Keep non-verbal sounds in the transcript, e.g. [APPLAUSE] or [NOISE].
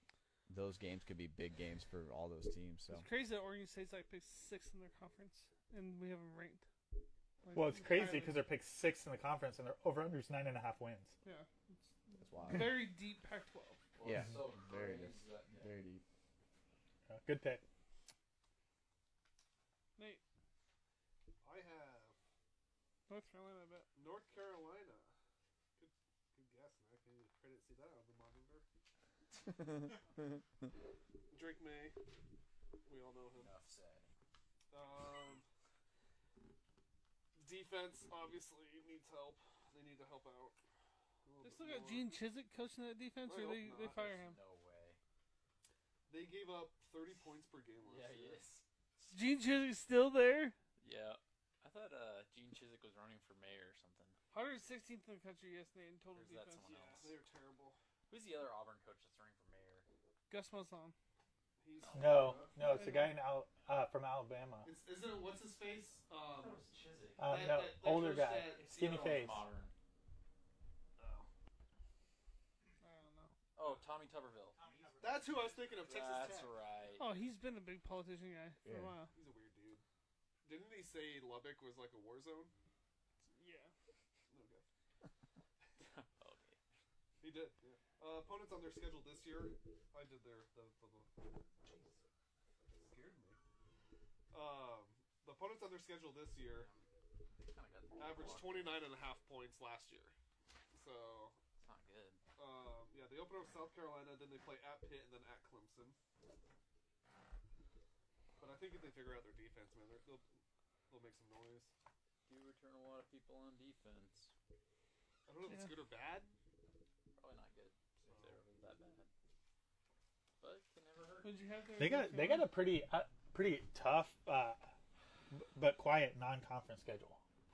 those games could be big games for all those teams so It's crazy that Oregon State's like picked sixth in their conference, and we haven't ranked. Like, well, it's crazy entirely. because they're picked sixth in the conference and their over/under is nine and a half wins. yeah, that's wild very deep Pac-12. Well, yeah, it's so very crazy good. that- yeah. very deep Uh, Good pick. Nate, I have North Carolina, I bet. North Carolina. Good, good guess, man. I can credit see that on the monitor. Drake May. We all know him. Enough said. Um, defense obviously needs help. They need to help out. a little They bit still got more. Gene Chiswick coaching that defense, I or hope they, they not. fire There's him. No way. They gave up 30 points per game last Yeah, year. yes. Gene Chiswick's still there. Yeah. I thought uh, Gene Chiswick was running for mayor or something. 116th in the country, yes, Nate, in total Or is that defense. someone Yeah, else? they're terrible. Who's the other Auburn coach that's running for mayor? Gus Malzahn. He's No, no, it's a guy in Al, uh, from Alabama. It's, isn't it what's his face? I thought Oh, Um, it was Chiswick. Um, that- no, that- that older coach guy, that- It's the skinny other one face. with Auburn. oh. I don't know. Oh, Tommy Tuberville. That's who I was thinking of. Texas That's Tech. right. Oh, he's been a big politician guy for Yeah. a while. He's a weird dude. Didn't he say Lubbock was like a war zone? Yeah. Okay. [LAUGHS] okay. He did. Yeah. Uh, opponents on their schedule this year. I did their the the. the Jeez. Scared me. Um, the opponents on their schedule this year They kinda got the averaged block. 29 and a half points last year. So, It's not good. um, yeah, they open up South Carolina, then they play at Pitt, and then at Clemson. But I think if they figure out their defense, man, they're- they'll they'll make some noise. You return a lot of people on defense. I don't know if it's Yeah. good or bad. Probably not good. If they're that bad. But can never hurt. Who'd you have there? They got they got a pretty uh, pretty tough uh, b- but quiet non-conference schedule.